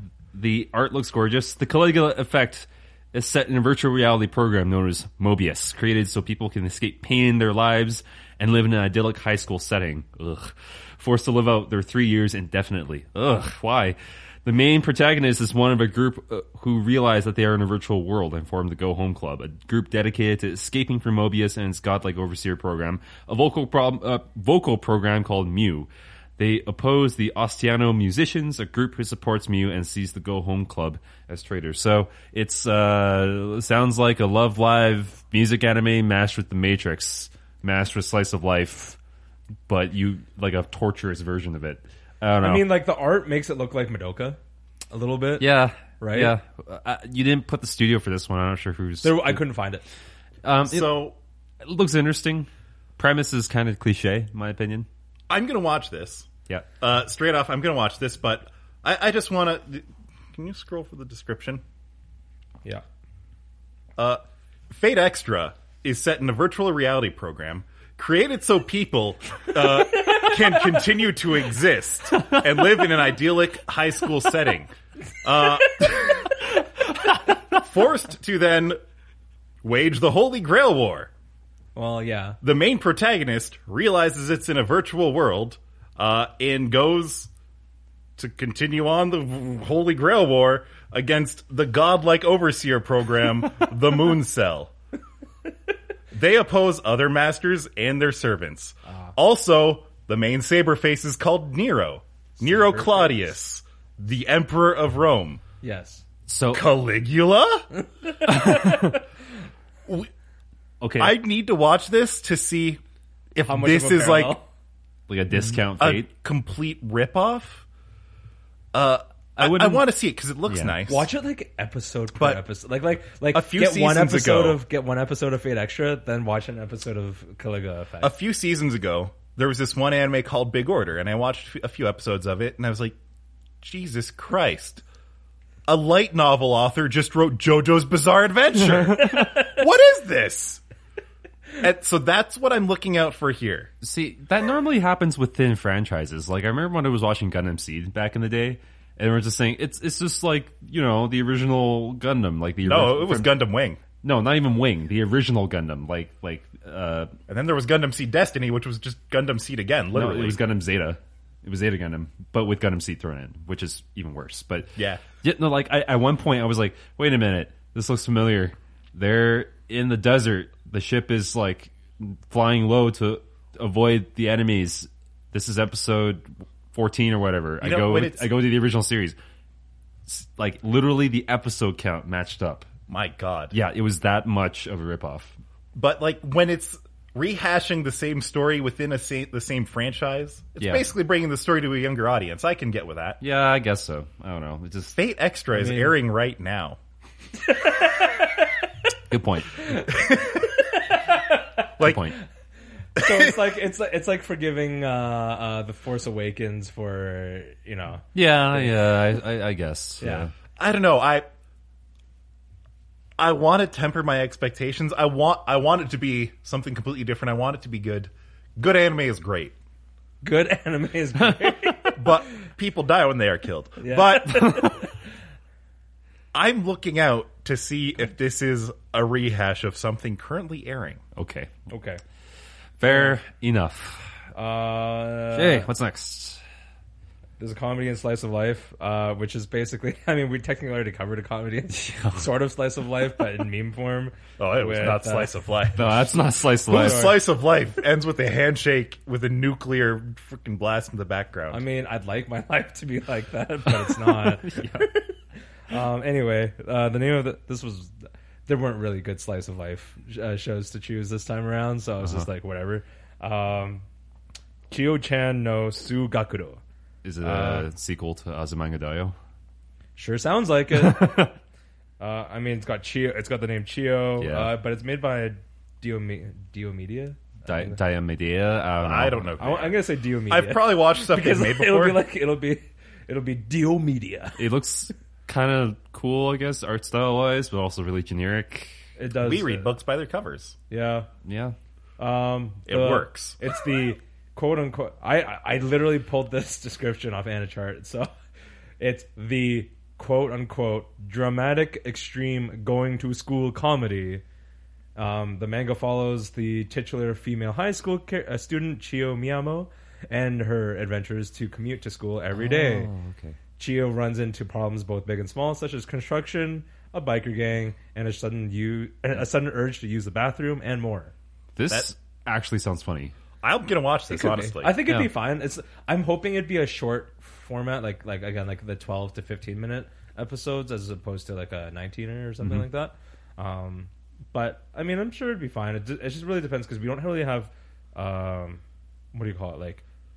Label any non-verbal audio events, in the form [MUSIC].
the art looks gorgeous. The Caligula effect is set in a virtual reality program known as Mobius, created so people can escape pain in their lives and live in an idyllic high school setting. Ugh. Forced to live out their three years indefinitely. Ugh. Why? The main protagonist is one of a group uh, who realize that they are in a virtual world and form the Go Home Club, a group dedicated to escaping from Mobius and its godlike overseer program, a vocal, prob- uh, vocal program called Mew. They oppose the Ostiano musicians, a group who supports Mew and sees the Go Home Club as traitors. So it's uh, sounds like a Love Live music anime mashed with The Matrix, mashed with Slice of Life, but you like a torturous version of it. I don't know. I mean, like the art makes it look like Madoka a little bit. yeah, Right? Yeah, uh, you didn't put the studio for this one. I'm not sure who's. There, I couldn't find it. um, it, So it looks interesting. Premise is kind of cliche, in my opinion. I'm gonna watch this. Yeah. Uh, straight off, I'm gonna watch this, but I, I just wanna can you scroll for the description? Yeah. Fate Extra is set in a virtual reality program created so people uh, can continue to exist and live in an idyllic high school setting. Uh, forced to then wage the Holy Grail War. Well, yeah. The main protagonist realizes it's in a virtual world uh, and goes to continue on the Holy Grail War against the godlike overseer program, the Moon Cell. They oppose other masters and their servants. Also, the main saber face is called Nero. Nero Claudius, the Emperor of Rome. Yes. So Caligula? okay, I need to watch this to see if How much this of a is like parallel? like Mhm. a discount Uh, a fate. complete ripoff. Uh, I, I, wouldn't- want to see it because it looks Yeah. nice. Watch it like episode per But episode, like like like a few get one seasons episode ago- of get one episode of Fate Extra, then watch an episode of Caligula Effect. a few seasons ago, there was this one anime called Big Order, and I watched a few episodes of it, and I was like, Jesus Christ. A light novel author just wrote JoJo's Bizarre Adventure. [LAUGHS] what is this? And so that's what I'm looking out for here. See, that normally happens within franchises. Like I remember when I was watching Gundam Seed back in the day, and we're just saying it's it's just like you know the original Gundam, like the No, ori- Oh, it was from- Gundam Wing. no, not even Wing, the original Gundam, like like uh, And then there was Gundam Seed Destiny, which was just Gundam Seed again, no, literally. it was Gundam Zeta. It was Zeta Gundam, but with Gundam Seed thrown in, which is even worse. But Yeah. no, like I, at one point I was like, wait a minute, this looks familiar. They're in the desert. The ship is like flying low to avoid the enemies. This is episode fourteen or whatever. I know, go but it's- I go to the original series. It's, like literally the episode count matched up. My God. Yeah, it was that much of a ripoff. but like when it's rehashing the same story within a sa- the same franchise, it's Yeah. basically bringing the story to a younger audience. I can get with that. Yeah, I guess so. I don't know. It just Fate Extra is airing right now. good [LAUGHS] point. Like Point. so it's like it's like, it's like forgiving uh, uh, the Force Awakens for you know Yeah, yeah, I, I, I guess. Yeah. Yeah. I don't know. I I want to temper my expectations. I want I want it to be something completely different. I want it to be good. Good anime is great, good [LAUGHS] anime is [LAUGHS] great. [LAUGHS] but people die when they are killed. Yeah. But I'm looking out to see if this is a rehash of something currently airing. Okay. okay. Fair enough. Uh, Hey, what's next? There's a comedy and slice of life, uh, which is basically [LAUGHS] I mean we technically already covered a comedy [LAUGHS] and sort of slice of life, but in meme form. Oh, it was with, not uh, slice of [LAUGHS] life. No, that's not slice of Whose life. slice of life ends with a handshake with a nuclear freaking blast in the background? I mean, I'd like my [LAUGHS] life to be like that, but it's [LAUGHS] not. um, anyway, uh, the name of the, this was there weren't really Uh-huh. good slice of life uh, shows to choose this time around, so I was just like, whatever. Um, Kyo-chan no Sugakuro. Is it a Uh, sequel to Azumanga Daioh? Sure sounds like [LAUGHS] it. uh, I mean, it's got Chio. It's got the name Chio, Yeah. uh, but it's made by Dio Me- Dio Media. Di- Diomedia? I don't know. I, am gonna say Dio Media. I've probably watched stuff they've because [LAUGHS] [LAUGHS] made it'll before. be like it'll be it'll be Dio Media. It looks kind of cool, I guess, art style wise, but also really generic. It does. uh, we read books by their covers. Yeah. Yeah. Um, It the- works. [LAUGHS] It's the quote unquote. I I I literally pulled this [LAUGHS] description off Anachart. So [LAUGHS] it's the quote unquote dramatic extreme going to school comedy. Um, the manga follows the titular female high school ca- uh, student Chio Miyamo and her adventures to commute to school every day. Oh. Oh, okay. Chio runs into problems both big and small, such as construction, a biker gang, and a sudden u- a sudden urge to use the bathroom and more. This That- actually sounds funny. I'm gonna watch this Could be. honestly. I think it'd Yeah. be fine. It's I'm hoping it'd be a short format, like like again like the 12 to 15 minute episodes as opposed to like a 19er or something like that. Um, but I mean, I'm sure it'd be fine. It, d- it just really depends because we don't really have um, what do you call it like